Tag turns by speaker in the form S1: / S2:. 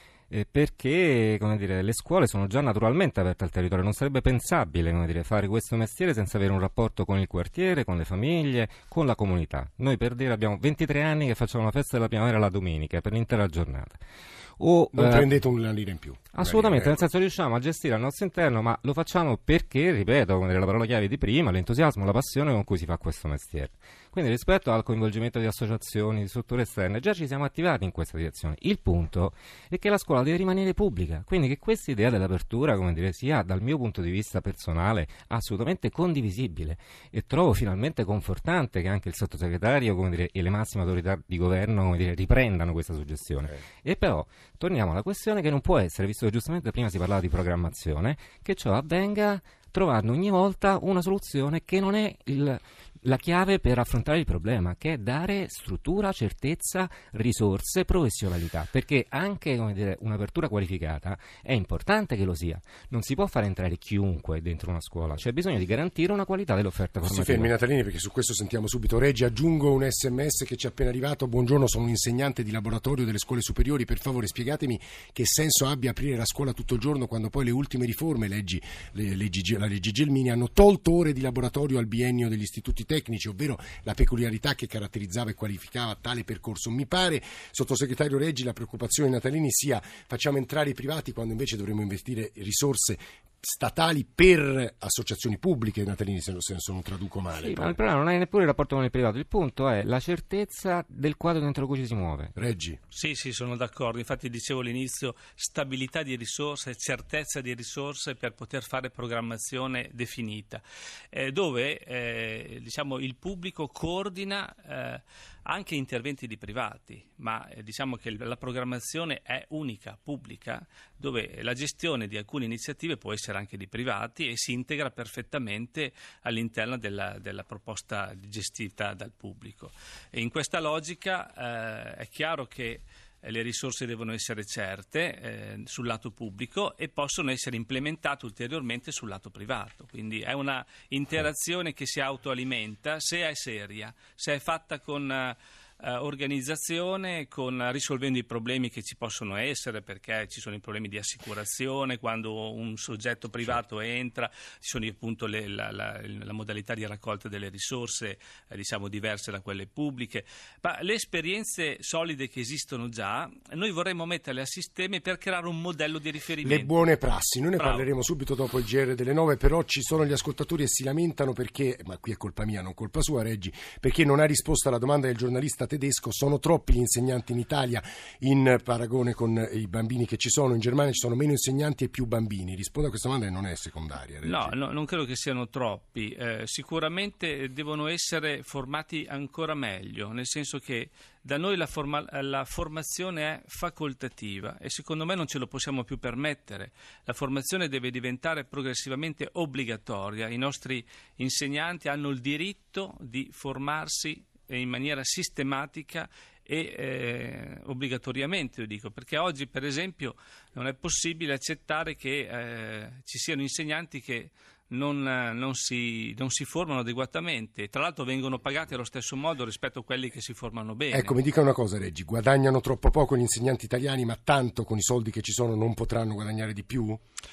S1: Eh, perché come dire, le scuole sono già naturalmente aperte al territorio, non sarebbe pensabile come dire, fare questo mestiere senza avere un rapporto con il quartiere, con le famiglie, con la comunità. Noi per dire abbiamo 23 anni che facciamo la festa della primavera la domenica per l'intera giornata. O,
S2: Non
S1: eh,
S2: prendete una lira in più.
S1: Assolutamente, nel senso riusciamo a gestire al nostro interno, ma lo facciamo perché, ripeto, come dire, la parola chiave di prima, l'entusiasmo, la passione con cui si fa questo mestiere. Quindi rispetto al coinvolgimento di associazioni, di strutture esterne, già ci siamo attivati in questa direzione. Il punto è che la scuola deve rimanere pubblica, quindi che questa idea dell'apertura, come dire, sia dal mio punto di vista personale assolutamente condivisibile e trovo finalmente confortante che anche il sottosegretario come dire, e le massime autorità di governo come dire, riprendano questa suggestione. Okay. E però torniamo alla questione che non può essere, visto che giustamente prima si parlava di programmazione, che ciò avvenga trovando ogni volta una soluzione che non è il, la chiave per affrontare il problema, che è dare struttura, certezza, risorse, professionalità, perché anche dire, un'apertura qualificata è importante che lo sia. Non si può fare entrare chiunque dentro una scuola, c'è bisogno di garantire una qualità dell'offerta formativa.
S2: Si fermi Natalini perché su questo sentiamo subito Reggi, aggiungo un sms che ci è appena arrivato, buongiorno sono un insegnante di laboratorio delle scuole superiori, per favore spiegatemi che senso abbia aprire la scuola tutto il giorno quando poi le ultime riforme, leggi, le, leggi, la legge Gelmini, hanno tolto ore di laboratorio al biennio degli istituti tecnici tecnici, ovvero la peculiarità che caratterizzava e qualificava tale percorso. Mi pare, sottosegretario Reggi, la preoccupazione natalini sia facciamo entrare i privati quando invece dovremmo investire risorse statali per associazioni pubbliche, Natalini, se, se non traduco male.
S1: Sì, ma il problema non è neppure il rapporto con il privato, il punto è la certezza del quadro dentro cui ci si muove.
S2: Reggi.
S3: Sì, sì, sono d'accordo. Infatti dicevo all'inizio stabilità di risorse, certezza di risorse per poter fare programmazione definita, eh, dove eh, diciamo, il pubblico coordina eh, anche interventi di privati, ma eh, diciamo che la programmazione è unica, pubblica, dove la gestione di alcune iniziative può essere anche di privati e si integra perfettamente all'interno della, della proposta gestita dal pubblico. E in questa logica eh, è chiaro che eh, le risorse devono essere certe eh, sul lato pubblico e possono essere implementate ulteriormente sul lato privato. Quindi è una interazione che si autoalimenta se è seria, se è fatta con... Eh, eh, organizzazione con, risolvendo i problemi che ci possono essere perché ci sono i problemi di assicurazione quando un soggetto privato certo. entra, ci sono appunto le, la, la, la, modalità di raccolta delle risorse eh, diciamo diverse da quelle pubbliche, ma le esperienze solide che esistono già noi vorremmo metterle a sistema per creare un modello di riferimento.
S2: Le buone prassi, noi ne Bravo. parleremo subito dopo il GR delle 9, però ci sono gli ascoltatori e si lamentano perché, ma qui è colpa mia, non colpa sua Reggi, perché non ha risposto alla domanda del giornalista tedesco, sono troppi gli insegnanti in Italia in paragone con i bambini che ci sono, in Germania ci sono meno insegnanti e più bambini. Rispondo a questa domanda e non è secondaria.
S3: No, no, non credo che siano troppi, eh, sicuramente devono essere formati ancora meglio, nel senso che da noi la, forma- la, formazione è facoltativa e secondo me non ce lo possiamo più permettere. La formazione deve diventare progressivamente obbligatoria. I nostri insegnanti hanno il diritto di formarsi in maniera sistematica e eh, obbligatoriamente, io dico, perché oggi per esempio non è possibile accettare che eh, ci siano insegnanti che non, non, si, non, si, formano adeguatamente. Tra l'altro vengono pagati allo stesso modo rispetto a quelli che si formano bene.
S2: Ecco, mi dica una cosa, Reggi, guadagnano troppo poco gli insegnanti italiani, ma tanto con i soldi che ci sono non potranno guadagnare di più?